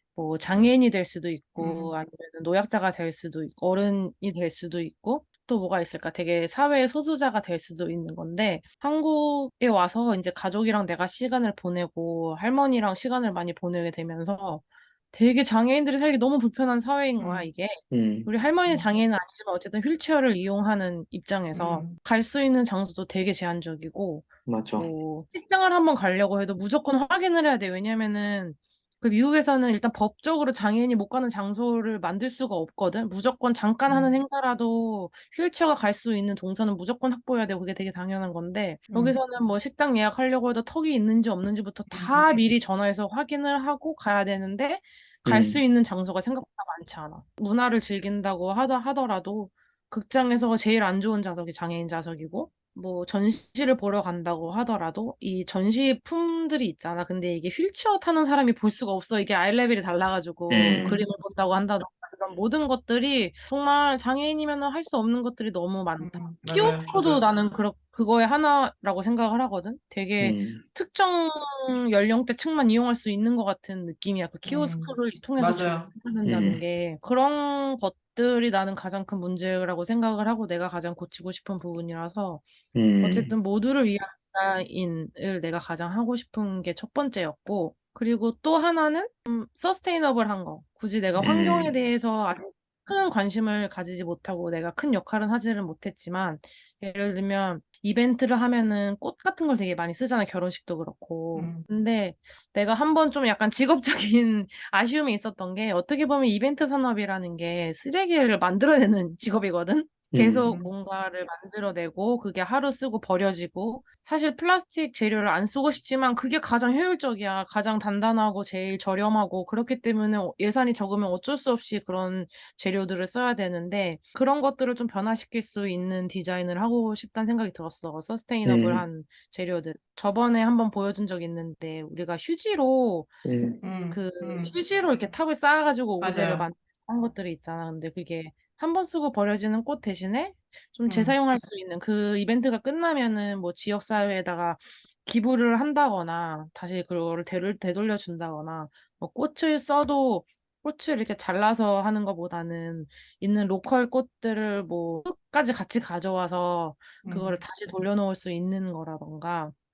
뭐 장애인이 될 수도 있고 음. 아니면 노약자가 될 수도 있고 어른이 될 수도 있고 또 뭐가 있을까? 되게 사회의 소수자가 될 수도 있는 건데 한국에 와서 이제 가족이랑 내가 시간을 보내고 할머니랑 시간을 많이 보내게 되면서 되게 장애인들이 살기 너무 불편한 사회인 거야, 음. 이게. 음, 우리 할머니는 음. 장애인은 아니지만 어쨌든 휠체어를 이용하는 입장에서 음. 갈 수 있는 장소도 되게 제한적이고 맞아. 뭐 직장을 한번 가려고 해도 무조건 확인을 해야 돼. 왜냐면은 그 미국에서는 일단 법적으로 장애인이 못 가는 장소를 만들 수가 없거든. 무조건 잠깐 하는 음. 행사라도 휠체어가 갈 수 있는 동선은 무조건 확보해야 되고 그게 되게 당연한 건데 음. 여기서는 뭐 식당 예약하려고 해도 턱이 있는지 없는지부터 다 미리 전화해서 확인을 하고 가야 되는데 갈수 음, 있는 장소가 생각보다 많지 않아. 문화를 즐긴다고 하더, 하더라도 극장에서 제일 안 좋은 좌석이 장애인 좌석이고 뭐 전시를 보러 간다고 하더라도 이 전시품들이 있잖아. 근데 이게 휠체어 타는 사람이 볼 수가 없어. 이게 아이 레벨이 달라가지고 음. 그림을 본다고 한다던가 이런 모든 것들이 정말 장애인이면 할 수 없는 것들이 너무 많다. 음. 맞아요. 맞아요. 나는 그러, 그거의 하나라고 생각을 하거든. 되게 음, 특정 연령대 층만 이용할 수 있는 것 같은 느낌이야. 그 음. 키오스크를 통해서 맞아요. 출근한다는 음. 게 그런 것들이 나는 가장 큰 문제라고 생각을 하고 내가 가장 고치고 싶은 부분이라서 음, 어쨌든 모두를 위한 디자인을 내가 가장 하고 싶은 게 첫 번째였고 그리고 또 하나는 좀 서스테이너블한 거. 굳이 내가 환경에 음. 대해서 큰 관심을 가지지 못하고 내가 큰 역할은 하지를 못했지만 예를 들면 이벤트를 하면은 꽃 같은 걸 되게 많이 쓰잖아. 결혼식도 그렇고. 음. 근데 내가 한번 좀 약간 직업적인 아쉬움이 있었던 게 어떻게 보면 이벤트 산업이라는 게 쓰레기를 만들어내는 직업이거든. 계속 음. 뭔가를 만들어내고 그게 하루 쓰고 버려지고 사실 플라스틱 재료를 안 쓰고 싶지만 그게 가장 효율적이야. 가장 단단하고 제일 저렴하고 그렇기 때문에 어- 예산이 적으면 어쩔 수 없이 그런 재료들을 써야 되는데 그런 것들을 좀 변화시킬 수 있는 디자인을 하고 싶다는 생각이 들었어. 서스테이너블한 재료들. 저번에 한번 보여준 적 있는데 우리가 휴지로 음, 음. 그 음. 휴지로 이렇게 탑을 쌓아가지고 오브제를 맞아요. 만든 것들이 있잖아. 근데 그게 한 번 쓰고 버려지는 꽃 대신에 좀 음. 재사용할 수 있는 그 이벤트가 끝나면은 뭐 지역 사회에다가 기부를 한다거나 다시 그거를 되돌, 되돌려 준다거나 뭐 꽃을 써도 꽃을 이렇게 잘라서 하는 것보다는 있는 로컬 꽃들을 뭐 끝까지 같이 가져와서 그거를 음. 다시 돌려놓을 수 있는 거라던가